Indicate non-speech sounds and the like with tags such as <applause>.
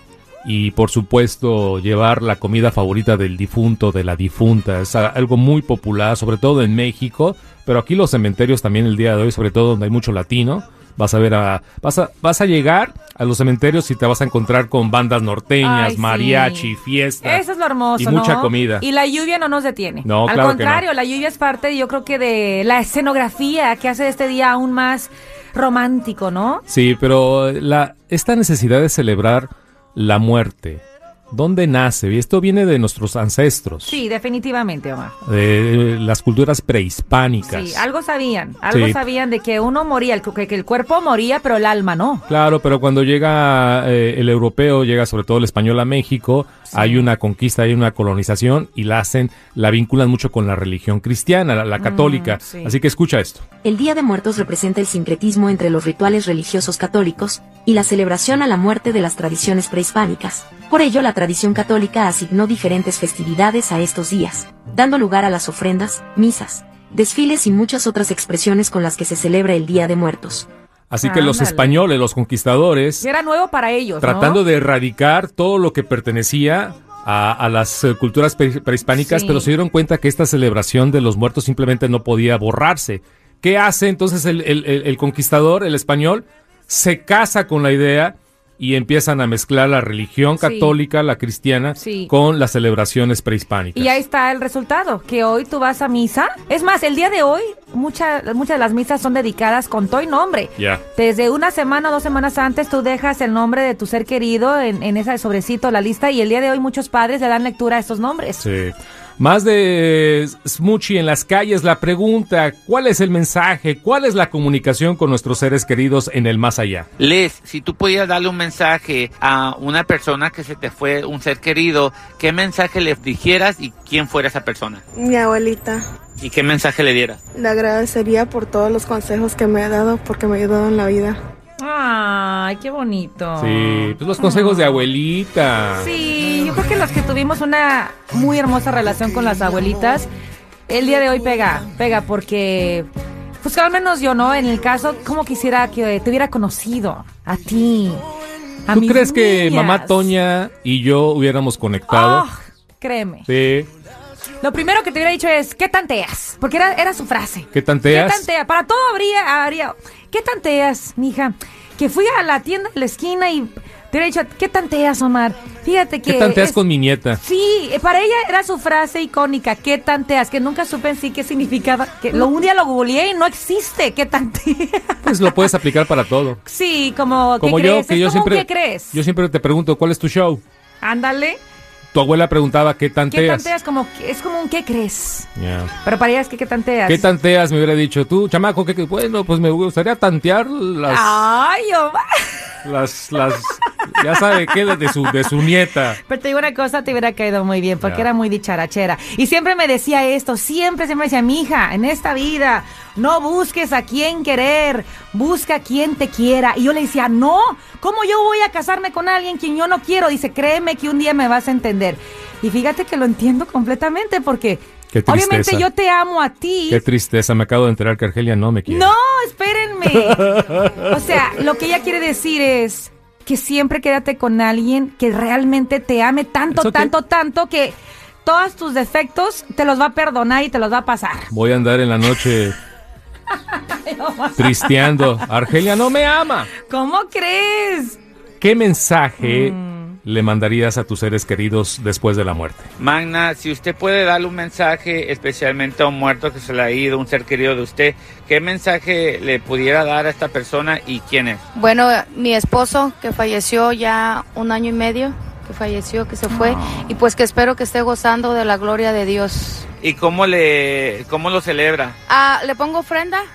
y por supuesto llevar la comida favorita del difunto, de la difunta. Es a- algo muy popular, sobre todo en México, pero aquí los cementerios también el día de hoy, sobre todo donde hay mucho latino. Vas a ver a, vas a, vas a llegar a los cementerios y te vas a encontrar con bandas norteñas, Ay, sí. mariachi, fiesta. Eso es lo hermoso. Y mucha ¿no? comida. Y la lluvia no nos detiene. No, Al claro que contrario, la lluvia es parte, yo creo que de la escenografía que hace de este día aún más romántico, ¿no? Sí, pero la, esta necesidad de celebrar la muerte, ¿dónde nace? Y esto viene de nuestros ancestros, Sí, definitivamente, Omar. de las culturas prehispánicas. Sí, algo sabían, algo Sí. sabían de que uno moría, el cu- que, que el cuerpo moría, pero el alma no. Claro, pero cuando llega eh, el europeo, llega sobre todo el español a México, hay una conquista, hay una colonización y la hacen, la vinculan mucho con la religión cristiana, la, la católica. Mm, sí. Así que escucha esto. El Día de Muertos representa el sincretismo entre los rituales religiosos católicos y la celebración a la muerte de las tradiciones prehispánicas. Por ello, la tradición católica asignó diferentes festividades a estos días, dando lugar a las ofrendas, misas, desfiles y muchas otras expresiones con las que se celebra el Día de Muertos. Así que los Ándale. españoles, los conquistadores, Era nuevo para ellos, ¿no? tratando de erradicar todo lo que pertenecía a, a las eh, culturas pre- prehispánicas, Sí. pero se dieron cuenta que esta celebración de los muertos simplemente no podía borrarse. ¿Qué hace entonces el, el- el- el conquistador, el español? Se casa con la idea y empiezan a mezclar la religión Sí. católica, la cristiana, Sí. con las celebraciones prehispánicas. Y ahí está el resultado, que hoy tú vas a misa. Es más, el día de hoy mucha- muchas de las misas son dedicadas con todo y nombre. Ya. Desde una semana o dos semanas antes tú dejas el nombre de tu ser querido en, en ese sobrecito, la lista, y el día de hoy muchos padres le dan lectura a estos nombres. Sí. Más de Smoochie en las calles, la pregunta, ¿cuál es el mensaje? ¿Cuál es la comunicación con nuestros seres queridos en el más allá? Liz, si tú pudieras darle un mensaje a una persona que se te fue, un ser querido, ¿qué mensaje le dijeras y quién fuera esa persona? Mi abuelita. ¿Y qué mensaje le dieras? Le agradecería por todos los consejos que me ha dado porque me ha ayudado en la vida. Ay, qué bonito. Sí, pues los consejos de abuelita. Sí, yo creo que los que tuvimos una muy hermosa relación con las abuelitas, el día de hoy pega, pega, porque, pues al menos yo, ¿no? En el caso, como quisiera que te hubiera conocido a ti. A ¿Tú mis crees que niñas? mamá Toña y yo hubiéramos conectado? Oh, créeme. Sí. Lo primero que te hubiera dicho es, ¿qué tanteas? Porque era, era su frase. ¿Qué tanteas? ¿Qué tanteas? Para todo habría, habría. ¿Qué tanteas, mija? Que fui a la tienda de la esquina y te hubiera dicho, ¿qué tanteas, Omar? Fíjate que. ¿Qué tanteas es- con mi nieta? Sí, eh, para ella era su frase icónica, ¿qué tanteas? Que nunca supe en sí qué significaba. Que lo, un día lo googleé y no existe, ¿qué tanteas? <laughs> Pues lo puedes aplicar para todo. Sí, como, Como <laughs> ¿qué yo, crees? que Es yo como un siempre. ¿Qué crees? Yo siempre te pregunto, ¿cuál es tu show? Ándale. Tu abuela preguntaba, ¿qué ¿Qué tanteas? tanteas? Como, es como un ¿qué crees? Ya. Pero para ella es que ¿qué tanteas? ¿Qué tanteas? Me hubiera dicho tú, chamaco, que bueno, pues me gustaría tantear las, Ah. Ay, oh, <laughs> Omar. las, las, ya sabe qué, de su, de su <laughs> nieta. Pero te digo una cosa, te hubiera caído muy bien, porque Ya. era muy dicharachera. Y siempre me decía esto, siempre, siempre me decía, mija, en esta vida, no busques a quien querer, busca a quien te quiera. Y yo le decía, no, ¿cómo yo voy a casarme con alguien quien yo no quiero? Dice, créeme que un día me vas a entender. Y fíjate que lo entiendo completamente, porque Qué tristeza. obviamente yo te amo a ti. Qué tristeza, me acabo de enterar que Argelia no me quiere. No, espérenme. O sea, lo que ella quiere decir es que siempre quédate con alguien que realmente te ame tanto, Eso que- tanto, tanto que todos tus defectos te los va a perdonar y te los va a pasar. Voy a andar en la noche tristeando. Argelia no me ama. ¿Cómo crees? ¿Qué mensaje le mandarías a tus seres queridos después de la muerte? Magna, si usted puede darle un mensaje, especialmente a un muerto que se le ha ido, un ser querido de usted, ¿qué mensaje le pudiera dar a esta persona y quién es? Bueno, mi esposo que falleció ya un año y medio, que falleció, que se fue, y pues que espero que esté gozando de la gloria de Dios. ¿Y cómo, le, cómo lo celebra? Ah, le pongo ofrenda